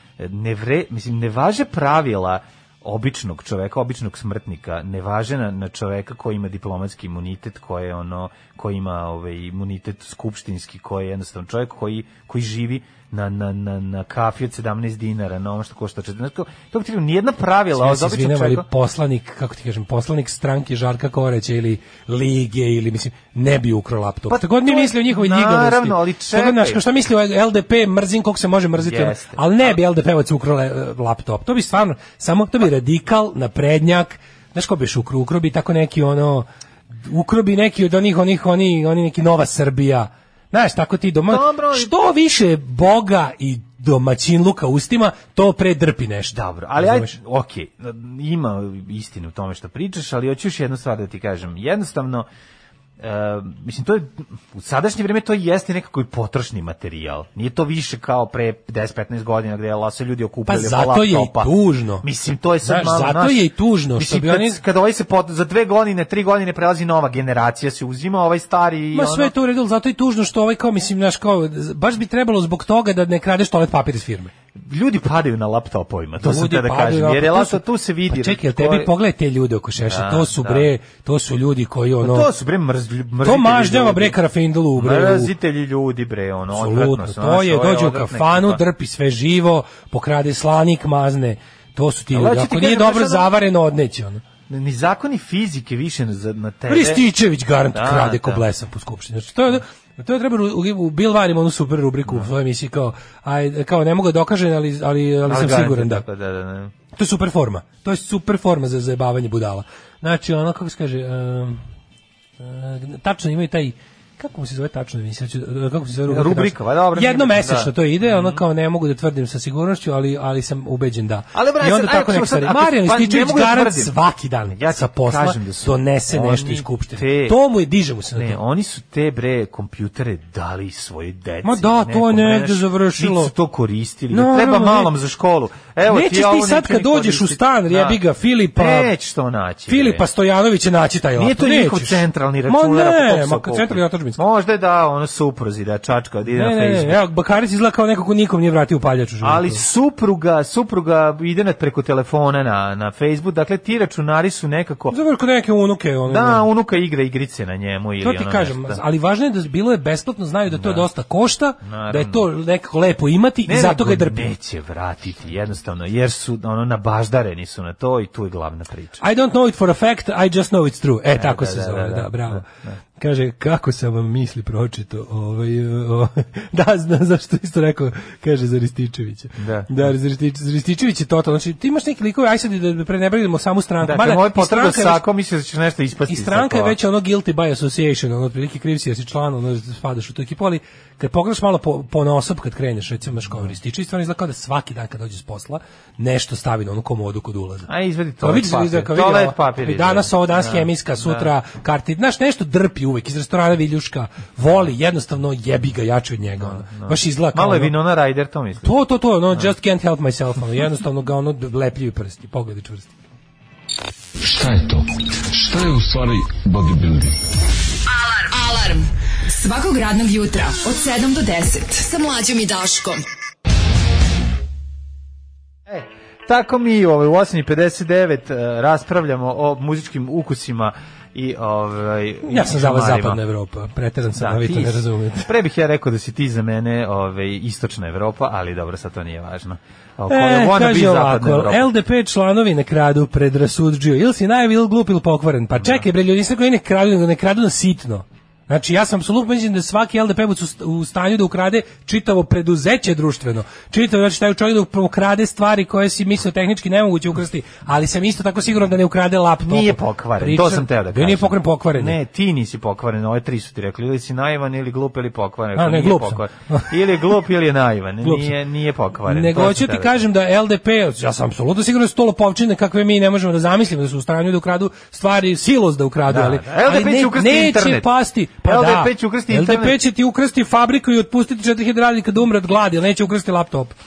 ne, vre, mislim, ne važe pravila običnog čoveka, običnog smrtnika, ne važe na, na čoveka koji ima diplomatski imunitet, koji je ono, koji ima ovaj imunitet skupštinski, koji je jednostavno čovjek koji, koji živi na, na, na, na kafi od 17 dinara, na ono što košta 14. Znači, to- to bi ti nijedna pravila Ja od se običnog izvinjam, ali čoveka... poslanik, kako ti kažem, poslanik stranke Žarka Koreća ili Lige ili mislim ne bi ukro laptop. Pa Pa god mi to je- misli o njihovoj naravno, njihovosti. ali čekaj. Znaš, kao šta misli o LDP, mrzim koliko se može mrziti. ono, Jeste. Ali ne bi LDP-ovac ukro le- laptop. To bi stvarno, samo to bi radikal, naprednjak, znaš ko bi ukro, ukro bi tako neki ono, ukro bi neki od onih, onih, oni, oni neki Nova Srbija. Znaš, tako ti doma, Dobro, ali- što više Boga i domaćin luka ustima, to predrpi nešto. Dobro, ali ajde, Razumeš? ok, ima istine u tome što pričaš, ali hoću još jednu stvar da ti kažem. Jednostavno, e, mislim, to je, u sadašnje vrijeme to jeste nekako i potrošni materijal. Nije to više kao pre 10-15 godina gdje la se ljudi okupili Pa zato je i tužno. Mislim, to je sad Znaš, malo, zato je i tužno što Mislim, bi kad, oni- kad ovaj se pot, za dve godine, tri godine prelazi nova generacija, se uzima ovaj stari i Ma ono... sve je to u redu, ali zato je i tužno što ovaj kao, mislim, naš kao, baš bi trebalo zbog toga da ne kradeš toalet papir iz firme. Ljudi padaju na laptopovima, to sam Ljudi te da padaju, kažem. a, Jer pa je to laptop, su- tu se vidi. znači, Pa čekaj, jel ko tebi je- pogledaj te ljude oko šeša, Da, to su da. bre, to su ljudi koji ono... Pa to su bre mrzlj, mrzitelji to mažnjava ljudi. bre karafindulu, bre. u- Mrazitelji ljudi bre, ono, Apsolutno, odvratno. ovaj to je, dođe u kafanu, drpi sve živo, pokrade slanik, mazne. To su ti Ali ljudi. hoću ti Ako nije kažem, dobro znaš, ono- E, zavareno, odneće ono. Ni zakoni fizike više na, za- na tebe. Ristićević garant e. Da, krade ko da. blesav po skupštini. Znači, to je to je treba u, u Bill Varimo onu super rubriku Da. u svojoj emisiji kao aj kao ne mogu da dokažem ali ali ali sam garant je siguran da. tako, da, da, da. To je super forma. To je super forma za zajebavanje budala. Znači ono kako se kaže um, e, tačno imaju taj kako mu se zove tačno emisija, Hoću da- kako mu se zove rubrika? Rubrika, tačno? pa dobro, nije Jedno bitno, mesečno da. to ide, ono kao ne mogu da tvrdim sa sigurnošću, ali ali sam ubeđen da. Ali, brate, I onda sad, tako ajde, neka sad, stvari. ako- Marijan pa ne Rističević mogu da garant tvrdim. svaki dan Ja ti sa posla kažem da su donese nešto oni iz skupštine. te- To mu je diže mu se na Ne, to. oni su te bre kompjutere dali svoje deci. Ma da, to je Nekom, negde znaš, završilo. niti su to koristili. Da Naravno, treba ne. malom za školu. Evo Nećeš ti, ti ovo sad neće kad ni dođeš u koristiti. Da. stan, jebi ga, Filipa- Nećeš to naći. bre. Filipa Stojanović će naći taj laptop. Nije to njihov nećeš. centralni računar. Ma ako to ne, psa ma kupi. centralni otadžbinski. Možda je da, ono supruzi da čačka, da ide na Ne, ne, Facebook. ne, evo, Bakaric izgleda kao neko ko nikom nije vratio paljač u životu. Ali supruga, supruga ide na preko telefona na, na Facebook, dakle ti računari su nekako... Završ kod neke unuke. Ono, Pa- Da, unuka igra igrice na njemu ili To ti ono kažem, nešto. ali važno je da bilo je besplatno, znaju da to dosta košta, da je to nekako lepo imati i zato nego ga je drpi. Neće vratiti, jednostavno, jer su ono nabaždareni su na to i tu je glavna priča. I don't know it for a fact, I just know it's true. E, tako da, se da, zove, da, da, da, bravo. da, Kaže, kako sam vam misli pročito, ovaj, eh, o- da, znam zašto isto rekao, kaže za Rističevića. Da. da za Ristič- za Rističević je totalno, znači, ti imaš neki likove, aj sad da pre ne brinemo samu stranku. Da, Mada, kad moj i stranka potreba je već- sako, misliš da će nešto ispasti. I sa stranka je toga. već ono guilty by association, ono otprilike kriv si jer si član, ono spadaš u tu ekipu, ali kad pogledaš malo po, po osob kad kreneš, recimo naš kao rističe, i stvarno izgleda kao da svaki dan kad dođe s posla, nešto stavi na onu komodu kod ulaza. A izvedi To toalet vidiš da izgleda kao papir. Toalet vidi ovo, papir. i danas izvedi. ovo, danas Da. hemijska, sutra karti, znaš nešto drpi uvek iz restorana Viljuška, voli, jednostavno jebi ga jače od njega, ono. baš izgleda kao Da, Malo je Da. ono- Vinona Ryder, to mislim. To, to, to, ono, just can't help myself, ono, jednostavno ga ono lepljivi prsti, pogledi čvrsti. Šta je to? Šta je u stvari bodybuilding? Alarm. Alarm. Svakog radnog jutra od 7 do 10 sa mlađom i Daškom. E, tako mi ovaj, u 8.59 e, raspravljamo o muzičkim ukusima i ovaj i Ja sam za vas šumarima. zapadna Evropa, preteran sam, da, vi to ti ne si. razumete. Pre bih ja rekao da si ti za mene ovaj, istočna Evropa, ali dobro, sad to nije važno. O, E, wanna be kaže zapadna ovako, Evropa. LDP članovi ne kradu predrasudžio, ili si najvi, ili glup, ili pokvaren. Da. Pa čekaj, bre, ljudi, nisam koji ne kradu, nego ne kradu na sitno. Znači, ja sam apsolutno mislim da je svaki ldp -ovac u st- u stanju da ukrade čitavo preduzeće društveno. Čitavo, znači, taj čovjek da ukrade stvari koje si mislio tehnički nemoguće ukrasti, ali sam isto tako siguran da ne ukrade laptop. Nije pokvaren, to sam teo da kažem. Nije pokvaren, pokvaren. je. Ne, ti nisi pokvaren, ove tri su ti rekli. Ili si naivan, ili glup, ili pokvaren. A, Ako ne, nije glup sam. pokvaren. ili je glup, ili je naivan. Glup sam. nije, nije pokvaren. Nego to sam hoću teo ti da kažem da LDP, ja sam apsolutno siguran da su to lopovčine kakve mi ne možemo da zamislimo da su u stranju da ukradu stvari, silos da ukradu, Da, ali, da. LDP ali će ukrasti neće internet. pasti. Pa LDP da. će ukrasti LDP internet. će ti ukrasti fabriku i otpustiti 4000 radnika da umre od gladi, ali neće ukrasti laptop.